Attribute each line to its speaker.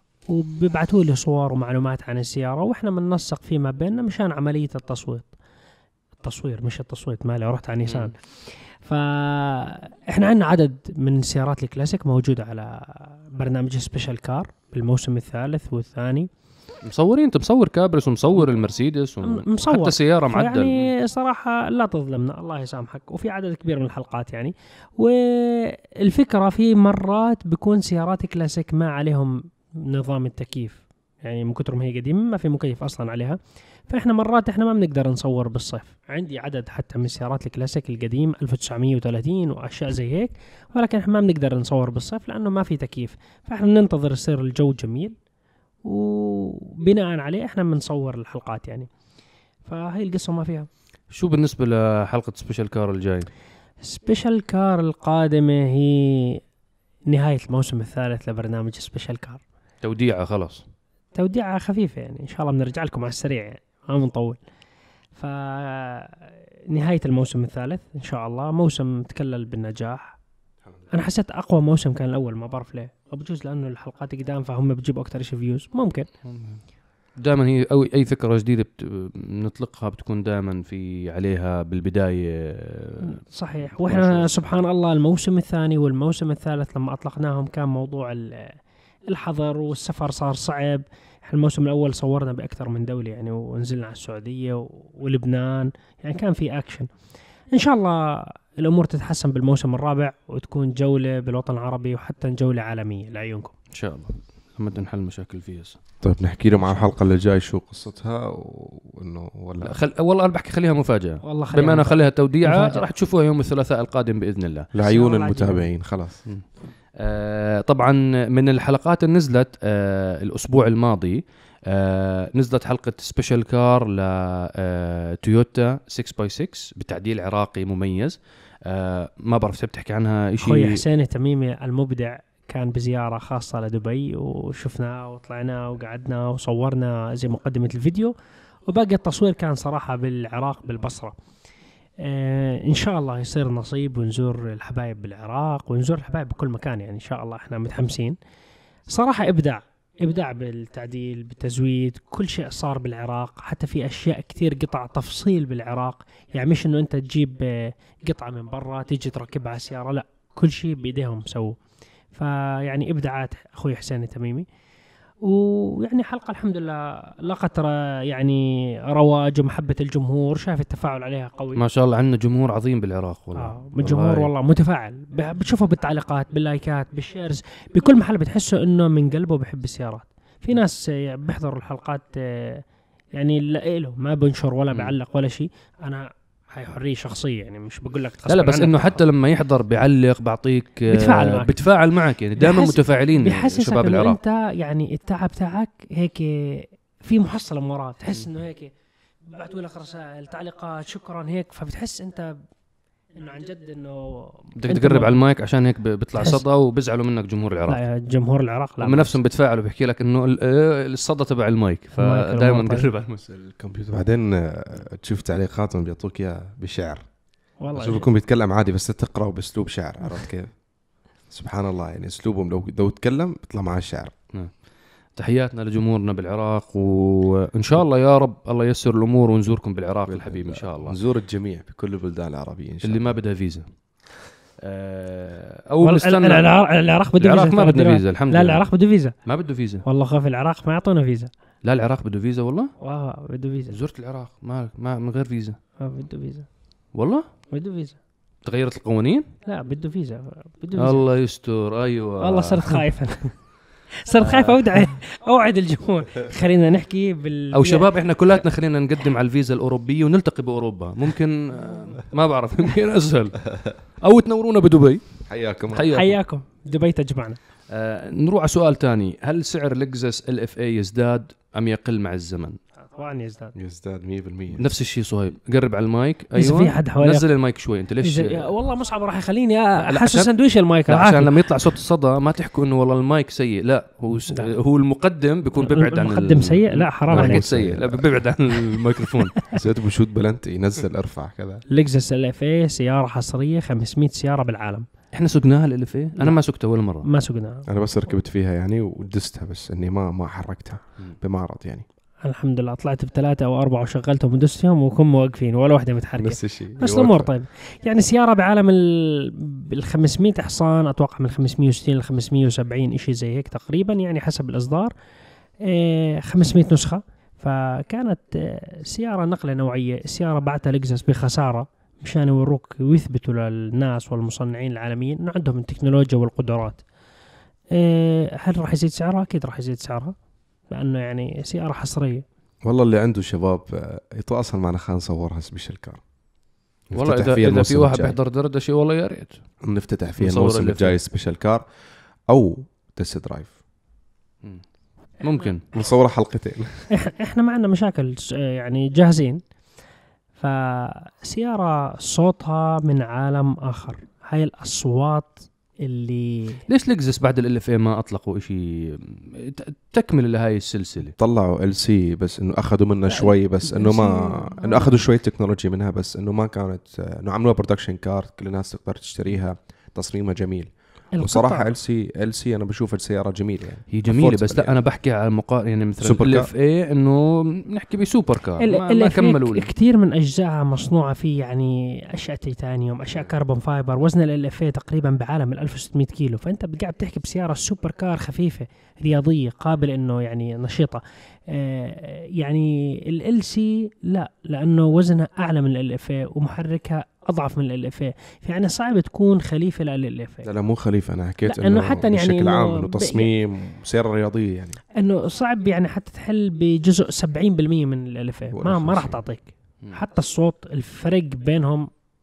Speaker 1: وبيبعتوا لي صور ومعلومات عن السيارة وإحنا بننسق فيما بيننا مشان عملية التصويت. التصوير مش التصويت مالي رحت على نيسان. فاحنا عندنا عدد من السيارات الكلاسيك موجودة على برنامج سبيشال كار بالموسم الثالث والثاني.
Speaker 2: مصورين؟ انت مصور كابرس ومصور المرسيدس
Speaker 1: م- مصور.
Speaker 2: حتى سيارة معدل.
Speaker 1: يعني صراحة لا تظلمنا الله يسامحك. وفي عدد كبير من الحلقات يعني. والفكرة في مرات بيكون سيارات كلاسيك ما عليهم نظام التكييف. يعني من كثر ما هي قديمة ما في مكيف أصلا عليها. فإحنا مرات إحنا ما بنقدر نصور بالصيف. عندي عدد حتى من سيارات الكلاسيك القديم 1930 وأشياء زي هيك ولكن إحنا ما بنقدر نصور بالصيف لأنه ما في تكييف. فإحنا بننتظر يصير الجو جميل وبناء عليه إحنا بنصور الحلقات يعني. فهي القصة ما فيها.
Speaker 2: شو بالنسبة لحلقة سبيشال كار الجاي؟
Speaker 1: سبيشال كار القادمة هي نهاية الموسم الثالث لبرنامج سبيشال كار
Speaker 2: توديعة خلاص.
Speaker 1: توديعة خفيفة يعني إن شاء الله بنرجع لكم على السريع يعني. ما بنطول ف نهاية الموسم الثالث إن شاء الله. موسم تكلل بالنجاح. أنا حسيت أقوى موسم كان الأول ما بعرف ليه. أو بجوز لأنه الحلقات قدام فهم بتجيبوا أكثر شيء فيوز ممكن.
Speaker 2: دائما هي أو أي فكرة جديدة بت... بنطلقها بتكون دائما في عليها بالبداية.
Speaker 1: صحيح.
Speaker 2: الله.
Speaker 1: سبحان الله الموسم الثاني والموسم الثالث لما أطلقناهم كان موضوع ال- الحظر والسفر صار صعب. إحنا الموسم الأول صورنا بأكثر من دولة يعني ونزلنا على السعودية ولبنان يعني كان في اكشن إن شاء الله الأمور تتحسن بالموسم الرابع وتكون جولة بالوطن العربي وحتى جولة عالمية لعيونكم.
Speaker 2: إن شاء الله. لما نحل مشاكل فيها.
Speaker 3: طيب نحكي لهم عن الحلقة اللي جاي شو قصتها وإنه
Speaker 2: لا
Speaker 3: ولا
Speaker 2: خل... والله أنا بحكي خليها مفاجأة.
Speaker 1: والله خلينا
Speaker 2: بما
Speaker 1: أنا.
Speaker 2: خليها
Speaker 1: توديعة.
Speaker 2: راح تشوفوها يوم الثلاثاء القادم بإذن الله.
Speaker 3: لعيون المتابعين خلاص.
Speaker 2: طبعا من الحلقات اللي نزلت آه الأسبوع الماضي آه نزلت حلقة سبيشال كار لتويوتا 6 باي 6 بتعديل عراقي مميز. آه ما بعرف تحب تحكي عنها
Speaker 1: أخوي
Speaker 2: شيء
Speaker 1: حسين تميمي المبدع كان بزيارة خاصة لدبي وشفناه وطلعنا وقعدنا وصورنا زي مقدمة الفيديو. وباقي التصوير كان صراحة بالعراق بالبصرة. آه إن شاء الله يصير نصيب ونزور الحبايب بالعراق ونزور الحبايب بكل مكان يعني إن شاء الله إحنا متحمسين. صراحة إبداع إبداع بالتعديل بالتزويد كل شيء صار بالعراق حتى في أشياء كثير قطع تفصيل بالعراق. يعني مش إنه أنت تجيب آه، قطعة من برا تيجي تركبها على السيارة لا كل شيء بإيديهم سووا فيعني إبداعات أخوي حسين التميمي. ويعني حلقة الحمد لله لقت يعني رواج ومحبة الجمهور شايف التفاعل عليها قوي.
Speaker 2: ما شاء الله عندنا جمهور عظيم بالعراق والله.
Speaker 1: آه الجمهور والله. متفاعل. بتشوفه بالتعليقات باللايكات بالشيرز بكل محل بتحسه إنه من قلبه بحب السيارات. في ناس آه، بيحضروا الحلقات آه، يعني لا ما بنشر ولا
Speaker 2: مم.
Speaker 1: بيعلق ولا شيء. أنا هاي حرية شخصية يعني مش بقول لك
Speaker 2: لا لا بس
Speaker 1: إنه.
Speaker 2: حتى لما يحضر بيعلق بعطيك آه،
Speaker 1: بيتفاعل معك.
Speaker 2: بتفاعل معك يعني دائما متفاعلين شباب العراق
Speaker 1: أنت يعني التعب تاعك هيك في محصلة من وراه تحس إنه هيك بعثوا لك رسائل تعليقات شكرا هيك فبتحس أنت إنه عن جد إنه
Speaker 2: بدك تقرب على المايك عشان هيك بيطلع صدى وبيزعلوا منك جمهور العراق.
Speaker 1: لا يا جمهور العراق لا
Speaker 2: هم نفسهم بيتفاعلوا بيحكي لك إنه ال- آه، الصدى تبع المايك فدائما. قرب على المايك.
Speaker 3: الكمبيوتر. بعدين آه، تشوف تعليقاتهم بيعطوك إياها بشعر.
Speaker 1: والله
Speaker 3: شوف يكون بيتكلم عادي بس تقرأ بأسلوب شعر عرفت كيف؟ سبحان الله يعني أسلوبهم لو لو تكلم بيطلع معاه الشعر
Speaker 2: تحياتنا لجمهورنا بالعراق وإن شاء الله يا رب الله ييسر الأمور ونزوركم بالعراق الحبيب إن شاء الله.
Speaker 3: نزور الجميع بكل البلدان العربية إن شاء
Speaker 2: اللي
Speaker 3: الله.
Speaker 2: ما بدها فيزا. آه،
Speaker 1: أو
Speaker 2: نستنى
Speaker 1: العراق العراق بده
Speaker 2: العراق
Speaker 1: فيزا.
Speaker 2: ما
Speaker 1: ترى
Speaker 2: بدنا
Speaker 1: دلوقتي.
Speaker 2: فيزا الحمد
Speaker 1: لا
Speaker 2: لله.
Speaker 1: العراق بده فيزا.
Speaker 2: ما بده فيزا.
Speaker 1: والله خاف العراق ما يعطونا فيزا.
Speaker 2: لا العراق بده فيزا والله؟
Speaker 1: والله بده فيزا.
Speaker 2: زرت العراق ما, ما من غير فيزا.
Speaker 1: آه، بده فيزا.
Speaker 2: والله؟
Speaker 1: بده فيزا.
Speaker 2: تغيرت القوانين؟
Speaker 1: لا بده فيزا. بده فيزا.
Speaker 2: الله يستر أيوه.
Speaker 1: والله صرت خايف. صرت خايف اودع أوعد الجمهور. خلينا نحكي بال
Speaker 2: أو شباب إحنا كلاتنا خلينا نقدم على الفيزا الأوروبية ونلتقي بأوروبا. ممكن آه، ما بعرف يمكن أسهل. أو تنورونا بدبي.
Speaker 3: حياكم.
Speaker 2: حياكم.
Speaker 1: حياكم. دبي تجمعنا.
Speaker 2: آه نروح على سؤال تاني هل سعر لكزس ال إف اي يزداد أم يقل مع الزمن؟
Speaker 1: طبعا يزداد.
Speaker 3: يزداد 100%
Speaker 2: نفس الشيء صهيب قرب على المايك. أيوه
Speaker 1: في حد حواليك.
Speaker 2: نزل المايك شوي. أنت ليش؟
Speaker 1: والله مصعب راح يخليني احسس
Speaker 2: عشان-
Speaker 1: سندويش المايك.
Speaker 2: عشان لما يطلع صوت الصدى ما تحكوا إنه والله المايك سيء. لا هو س...
Speaker 1: لا.
Speaker 2: هو المقدم بيكون بيبعد عن
Speaker 1: المقدم سيء؟ لا حرام عليك.
Speaker 2: سيء. لا بيبعد عن الميكروفون.
Speaker 3: زيت بشوت بلنت ينزل أرفع كذا.
Speaker 1: لكزس ال اف اي سيارة حصرية 500 سيارة بالعالم.
Speaker 2: إحنا سقناها ال اف أنا ما سقتها ولا مرة.
Speaker 1: ما سقناها.
Speaker 3: أنا بس ركبت فيها يعني ودستها بس إني ما ما حركتها بمعرض يعني.
Speaker 1: الحمد لله. طلعت بثلاثة أو أربعة وشغلتهم ودست فيهم وكم واقفين ولا واحدة متحركة.
Speaker 3: نفس الشيء.
Speaker 1: بس الأمور طيب يعني سيارة بعالم ال 500 حصان أتوقع من 560 ل 570 شيء زي هيك تقريبا يعني حسب الإصدار. إيه، 500 نسخة. فكانت آه، سيارة نقلة نوعية. السياره بعتها لكزس بخسارة مشان يوروك ويثبتوا للناس والمصنعين العالميين إنه عندهم التكنولوجيا والقدرات. إيه، هل راح يزيد سعرها؟ أكيد راح يزيد سعرها. لأنه يعني سيارة حصرية.
Speaker 3: والله اللي عنده شباب آه، يتواصل معنا خلينا نصورها سبيشال كار
Speaker 2: والله اذا
Speaker 3: فيها إذا
Speaker 2: في واحد. بيحضر دردشه والله يا ريت.
Speaker 3: نفتتح فيها
Speaker 2: نصور
Speaker 3: الموسم الجاي سبيشال كار أو تست درايف.
Speaker 2: ممكن.
Speaker 3: نصورها حلقتين.
Speaker 1: إح- إحنا ما عندنا مشاكل س- يعني جاهزين. فسيارة صوتها من عالم آخر. هاي الأصوات اللي
Speaker 2: ليش لكزس بعد ال اف ما أطلقوا شيء تكمل لهاي السلسلة.
Speaker 3: طلعوا ال سي بس إنه أخذوا منها شوي بس إنه ما إنه أخذوا شوي تكنولوجي منها بس إنه ما كانت إنه عملوها برودكشن كار كل الناس تقدر تشتريها تصميمها جميل. وصراحة ال سي ال سي أنا بشوف السياره جميلة يعني.
Speaker 2: هي
Speaker 3: جميلة
Speaker 2: بس لا
Speaker 3: يعني.
Speaker 2: أنا بحكي على المقارنه يعني مثلا
Speaker 3: سوبر
Speaker 2: ال
Speaker 3: كار.
Speaker 2: اف اي إنه نحكي بسوبر كار
Speaker 1: ال-
Speaker 2: ما,
Speaker 1: ال
Speaker 2: ما كملوا
Speaker 1: ك- كثير من اجزائها مصنوعة في يعني أشياء تيتانيوم أشياء كربون فايبر وزن ال اف تقريبا بعالم ال 1600 كيلو. فأنت قاعد بتحكي بسيارة سوبر كار خفيفة رياضية قابل إنه يعني نشيطة. آه، يعني ال سي لا لأنه وزنها أعلى من ال اف ومحركها أضعف من ال اف يعني صعب تكون خليفة لل اف
Speaker 3: لا لا مو خليفة أنا حكيت
Speaker 1: لا، إنه حتى يعني
Speaker 3: بشكل عام
Speaker 1: إنه
Speaker 3: تصميم سياره رياضيه يعني.
Speaker 1: إنه صعب يعني حتى تحل بجزء 70% من الالف ما ما راح
Speaker 3: 50.
Speaker 1: تعطيك. حتى الصوت الفرق بينهم.